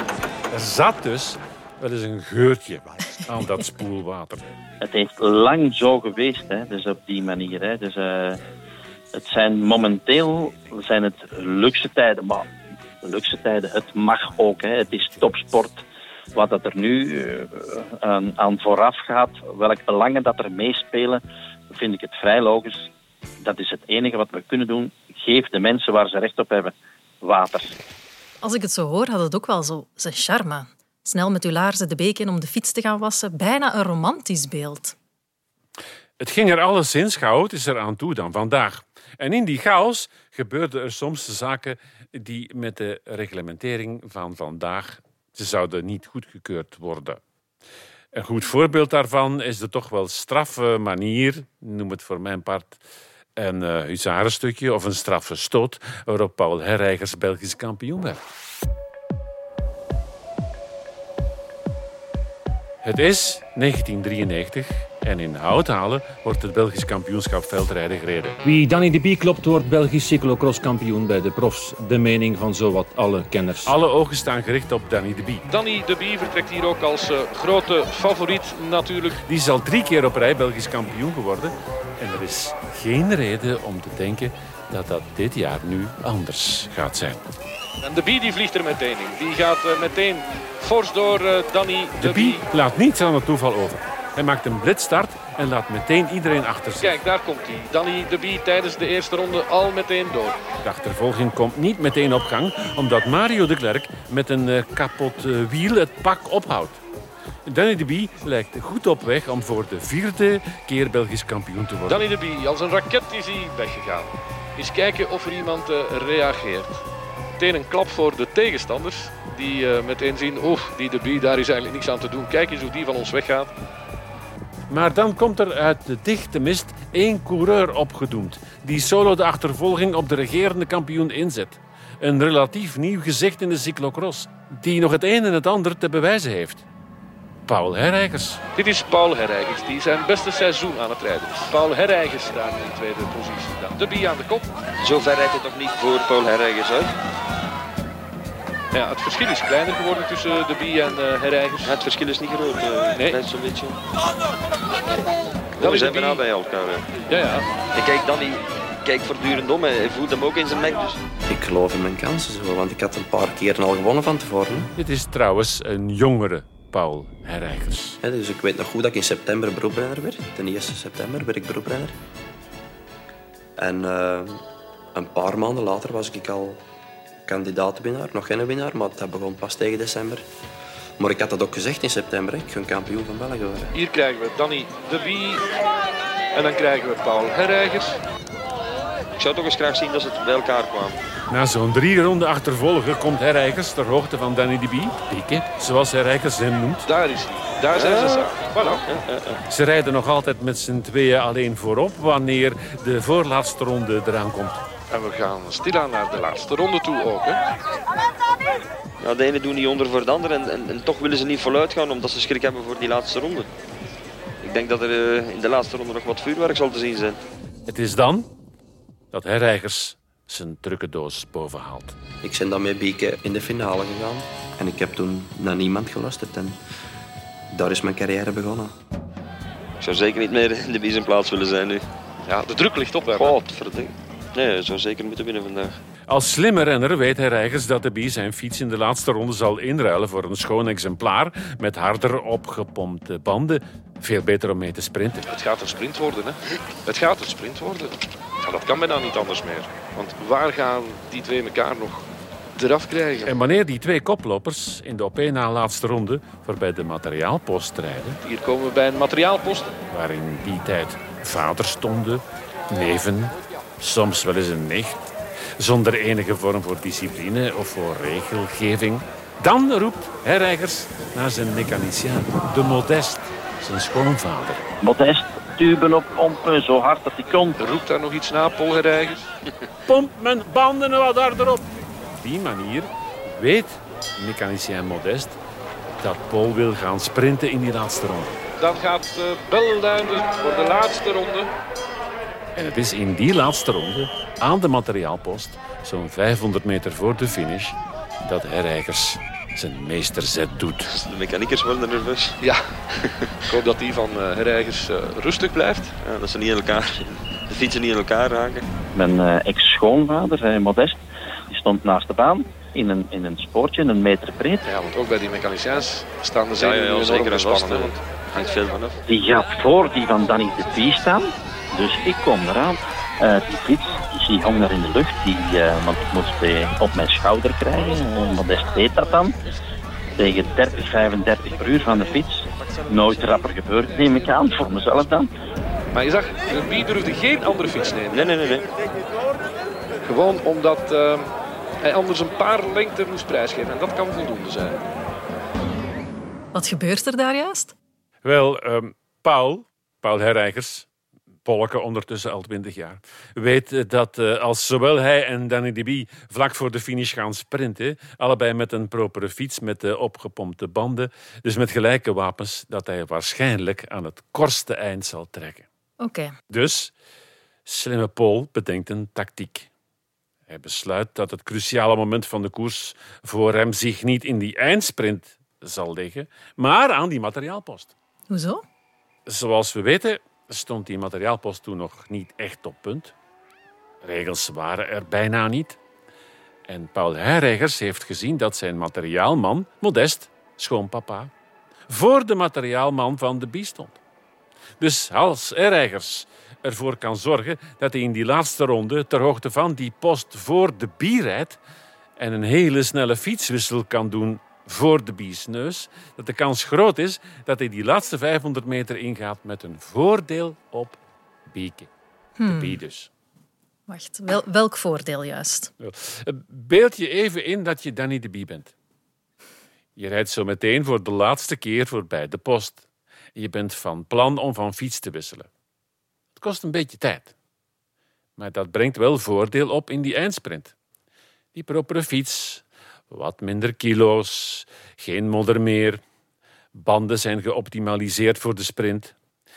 Er zat dus wel eens een geurtje aan dat spoelwater. Het heeft lang zo geweest, hè? dus op die manier. Hè? Dus, uh, het zijn momenteel zijn het luxe tijden, maar luxe tijden, het mag ook. Hè? Het is topsport wat dat er nu uh, aan, aan, vooraf gaat, welke belangen dat er meespelen, vind ik het vrij logisch. Dat is het enige wat we kunnen doen. Geef de mensen waar ze recht op hebben water. Als ik het zo hoor, had het ook wel zo zijn charme. Snel met uw laarzen de beek in om de fiets te gaan wassen. Bijna een romantisch beeld. Het ging er alleszins chaotischer aan toe dan vandaag. En in die chaos gebeurden er soms zaken die met de reglementering van vandaag ze zouden niet goedgekeurd worden. Een goed voorbeeld daarvan is de toch wel straffe manier, noem het voor mijn part een uh, huzarenstukje of een straffe stoot, waarop Paul Herreigers Belgisch kampioen werd. Het is 1993 en in Houthalen wordt het Belgisch kampioenschap veldrijden gereden. Wie Danny de Bie klopt, wordt Belgisch cyclocross-kampioen bij de profs. De mening van zowat alle kenners. Alle ogen staan gericht op Danny de Bie. Danny de Bie vertrekt hier ook als uh, grote favoriet natuurlijk. Die is al drie keer op rij Belgisch kampioen geworden. En er is geen reden om te denken dat dat dit jaar nu anders gaat zijn. En de Bie die vliegt er meteen in. Die gaat uh, meteen fors door uh, Danny de, de Bie. laat niets aan het toeval over. Hij maakt een blitzstart en laat meteen iedereen achter zich. Kijk, daar komt hij. Danny de Bie tijdens de eerste ronde al meteen door. De achtervolging komt niet meteen op gang, omdat Mario de Klerk met een uh, kapot uh, wiel het pak ophoudt. Danny de Bie lijkt goed op weg om voor de vierde keer Belgisch kampioen te worden. Danny de Bie, als een raket is hij weggegaan. Eens kijken of er iemand uh, reageert. Meteen een klap voor de tegenstanders. Die meteen zien, oh, die de Bie, daar is eigenlijk niks aan te doen. Kijk eens hoe die van ons weggaat. Maar dan komt er uit de dichte mist één coureur opgedoemd. Die solo de achtervolging op de regerende kampioen inzet. Een relatief nieuw gezicht in de cyclocross. Die nog het een en het ander te bewijzen heeft. Paul Herreigers. Dit is Paul Herreigers, die zijn beste seizoen aan het rijden is. Paul Herreigers daar in de tweede positie. Dan de Bie aan de kop. Zover rijdt het nog niet voor Paul Herreigers uit. Ja, het verschil is kleiner geworden tussen de Bie en uh, Herreigers. Ja, het verschil is niet groot. Uh, nee. Net zo'n beetje. Dan we zijn bijna bij elkaar. Hè. Ja, ja. En kijk, Danny kijkt voortdurend om. Hij voelt hem ook in zijn nek. Dus. Ik geloof in mijn kansen zo, want ik had een paar keer al gewonnen van tevoren. Dit is trouwens een jongere Paul Herreigers. Hè, dus ik weet nog goed dat ik in september beroeprenner werd. Ten 1 september werd ik beroeprenner. En eh, een paar maanden later was ik al kandidaatwinnaar. Nog geen winnaar, maar dat begon pas tegen december. Maar ik had dat ook gezegd in september. Ik ga kampioen van België worden. Hier krijgen we Danny de Bie. En dan krijgen we Paul Herreigers. Ik zou toch eens graag zien dat ze het bij elkaar kwamen. Na zo'n drie ronden achtervolgen komt Herreigers ter hoogte van Danny de Bie. Pieken, zoals Herreigers hem noemt. Daar is hij. Daar zijn ze samen. Voilà. Ze rijden nog altijd met z'n tweeën alleen voorop wanneer de voorlaatste ronde eraan komt. En we gaan stilaan naar de laatste ronde toe ook. Hè. Ja, de ene doen niet onder voor de ander en, en, en toch willen ze niet voluit gaan omdat ze schrik hebben voor die laatste ronde. Ik denk dat er eh, in de laatste ronde nog wat vuurwerk zal te zien zijn. Het is dan dat Herreigers zijn trucendoos bovenhaalt. Ik ben dan met Bieke in de finale gegaan. En ik heb toen naar niemand geluisterd. En daar is mijn carrière begonnen. Ik zou zeker niet meer in de biezenplaats willen zijn nu. Ja, de druk ligt op. Godverdikke. Nee, hij zou zeker moeten winnen vandaag. Als slimme renner weet Herreigers dat de Bie zijn fiets in de laatste ronde zal inruilen voor een schoon exemplaar met harder opgepompte banden. Veel beter om mee te sprinten. Het gaat een sprint worden. Hè. Het gaat een sprint worden. Ja, dat kan bijna niet anders meer. Want waar gaan die twee elkaar nog eraf krijgen? En wanneer die twee koplopers in de op na laatste ronde voorbij de materiaalpost rijden, Hier komen we bij een materiaalpost. waar in die tijd vaders stonden, neven, soms wel eens een nicht, zonder enige vorm voor discipline of voor regelgeving. Dan roept Herreigers naar zijn mechanicien, de Modest, zijn schoonvader. Modest, tuben op pompen, zo hard dat hij kon. Roept daar nog iets na, Paul Herreigers? Pomp mijn banden wat harder op. Op die manier weet mechanicien Modest dat Paul wil gaan sprinten in die laatste ronde. Dan gaat de bel luiden voor de laatste ronde. En het is in die laatste ronde, aan de materiaalpost, zo'n 500 meter voor de finish, dat Herreigers zijn meesterzet doet. De mechaniekers worden nerveus. Ja, ik hoop dat die van uh, Herreigers uh, rustig blijft. Ja, dat ze niet in elkaar, de fietsen niet in elkaar raken. Mijn eh, ex-schoonvader, eh, Modest, die stond naast de baan in een, in een spoortje, een meter breed. Ja, want ook bij die mechaniciens staan de Ja, zenuwen ja, ja, enorm zeker en vast. want er hangt veel vanaf. Die gaat voor die van Danny de Bie staan. Dus ik kom eraan. Eh, die fiets, die hong daar in de lucht. Die, eh, want ik moest die op mijn schouder krijgen. Eh, Modest deed dat dan. Tegen 30, 35 per uur van de fiets. Nooit rapper gebeurd, neem ik aan. Voor mezelf dan. Maar je zag, de Bie durfde geen andere fiets nemen. Nee, nee, nee. nee. Gewoon omdat eh, hij anders een paar lengte moest prijsgeven. En dat kan voldoende zijn. Wat gebeurt er daar juist? Wel, ehm, Paul, Paul Herreigers, Polke ondertussen al 20 jaar, weet eh, dat eh, als zowel hij en Danny de Bie vlak voor de finish gaan sprinten, allebei met een propere fiets met de opgepompte banden, dus met gelijke wapens, dat hij waarschijnlijk aan het kortste eind zal trekken. Oké. Dus, slimme Paul bedenkt een tactiek. Hij besluit dat het cruciale moment van de koers voor hem zich niet in die eindsprint zal liggen, maar aan die materiaalpost. Hoezo? Zoals we weten stond die materiaalpost toen nog niet echt op punt. Regels waren er bijna niet. En Paul Herreigers heeft gezien dat zijn materiaalman, Modest, schoonpapa, voor de materiaalman van de Bie stond. Dus als Herreigers ervoor kan zorgen dat hij in die laatste ronde ter hoogte van die post voor de Bie rijdt en een hele snelle fietswissel kan doen voor de biesneus, dat de kans groot is dat hij die laatste 500 meter ingaat met een voordeel op Bieke. De Hmm. bie dus. Wacht, wel, welk voordeel juist? Ja. Beeld je even in dat je Danny de Bie bent. Je rijdt zo meteen voor de laatste keer voorbij de post. Je bent van plan om van fiets te wisselen. Het kost een beetje tijd. Maar dat brengt wel voordeel op in die eindsprint. Die propere fiets, wat minder kilo's, geen modder meer. Banden zijn geoptimaliseerd voor de sprint.